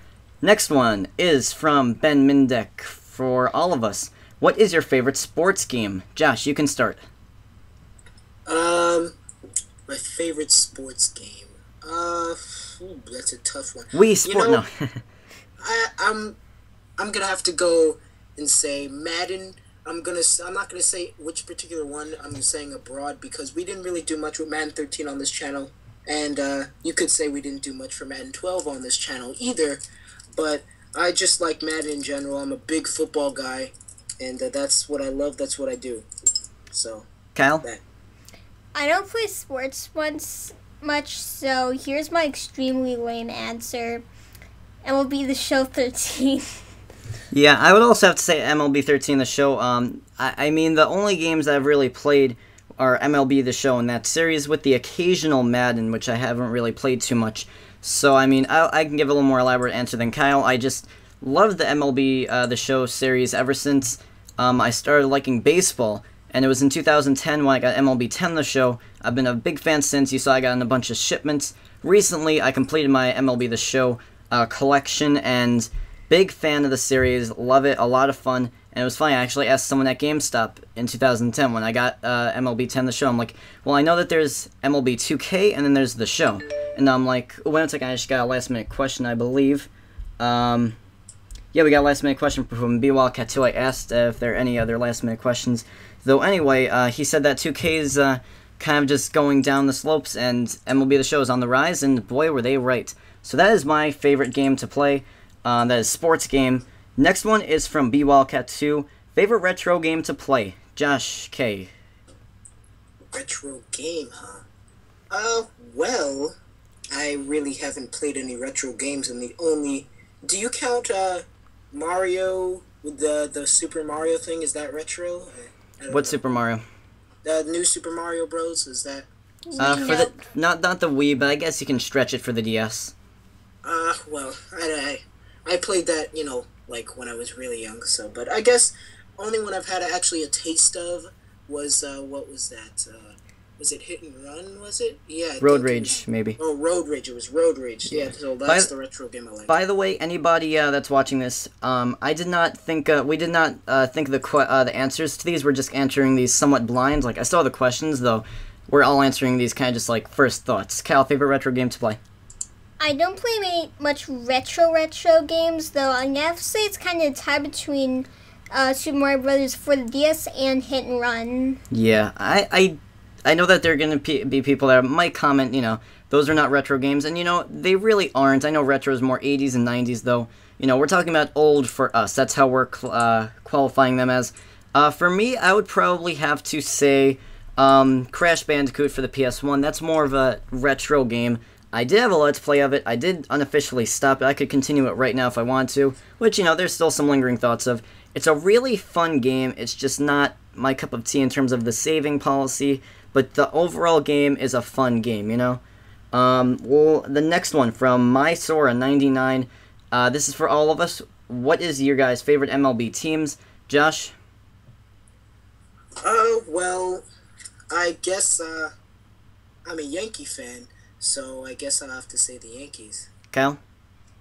Next one is from Ben Mindek for all of us. What is your favorite sports game? Josh, you can start. Um, my favorite sports game. Uh, ooh, that's a tough one. We sport. know- no. I, I'm, I'm gonna have to go and say Madden. I'm gonna. I'm not gonna say which particular one. I'm saying abroad because we didn't really do much with Madden 13 on this channel, and uh, you could say we didn't do much for Madden 12 on this channel either. But I just like Madden in general. I'm a big football guy, and uh, that's what I love. That's what I do. So Kyle. I don't play sports once much, so here's my extremely lame answer. Be the show 13. Yeah, I would also have to say MLB 13 the show. Um, I, I mean the only games I've really played are MLB the show and that series with the occasional Madden, which I haven't really played too much. So I mean, I, I can give a little more elaborate answer than Kyle. I just love the MLB uh, the show series ever since um, I started liking baseball, and it was in 2010 when I got MLB 10 the show. I've been a big fan since. You saw I got in a bunch of shipments. Recently, I completed my MLB the show uh, collection and big fan of the series. Love it, a lot of fun. And it was funny. I actually asked someone at GameStop in 2010 when I got uh, MLB 10 the show. I'm like, well, I know that there's MLB 2K and then there's the show. And I'm like, wait a second, I just got a last minute question, I believe. Um, yeah, we got a last minute question from B Wildcat 2. I asked uh, if there are any other last minute questions. Though, anyway, uh, he said that 2K is uh, kind of just going down the slopes and MLB the show is on the rise, and boy, were they right. So that is my favorite game to play. Uh, that is sports game. Next one is from B Wildcat 2. Favorite retro game to play? Josh K. retro game, huh? Uh, well, I really haven't played any retro games, and the only. Do you count uh, Mario with the the Super Mario thing? Is that retro? I What. Super Mario? The new Super Mario Bros. Is that? Uh, for the not not the Wii, but I guess you can stretch it for the DS. Uh, well, I, I I played that you know like when I was really young. So, but I guess only one I've had actually a taste of was uh, what was that? Uh, was it Hit and Run? Was it? Yeah. I Road think it Rage, was- maybe. Oh, Road Rage. It was Road Rage. Yeah. Yeah. So By that's the- the retro game I like. By the way, anybody uh, that's watching this, um, I did not think uh, we did not uh, think the que- uh, the answers to these. We're just answering these somewhat blind. Like I saw the questions though. We're all answering these kind of just like first thoughts. Cal, favorite retro game to play? I don't play many, much retro retro games though. I'm gonna have to say it's kind of a tie between uh, Super Mario Brothers for the DS and Hit and Run. Yeah, I I, I know that there are gonna be people that might comment. You know, those are not retro games, and you know they really aren't. I know retro is more 80s and 90s though. You know, we're talking about old for us. That's how we're uh, qualifying them as. Uh, for me, I would probably have to say um, Crash Bandicoot for the PS1. That's more of a retro game. I did have a let's play of it. I did unofficially stop it. I could continue it right now if I want to, which you know there's still some lingering thoughts of. It's a really fun game. It's just not my cup of tea in terms of the saving policy, but the overall game is a fun game. You know. Um, well, the next one from Mysora99. Uh, this is for all of us. What is your guys' favorite MLB teams? Josh? Uh, well, I guess uh, I'm a Yankee fan, so I guess I'll have to say the Yankees. Kyle?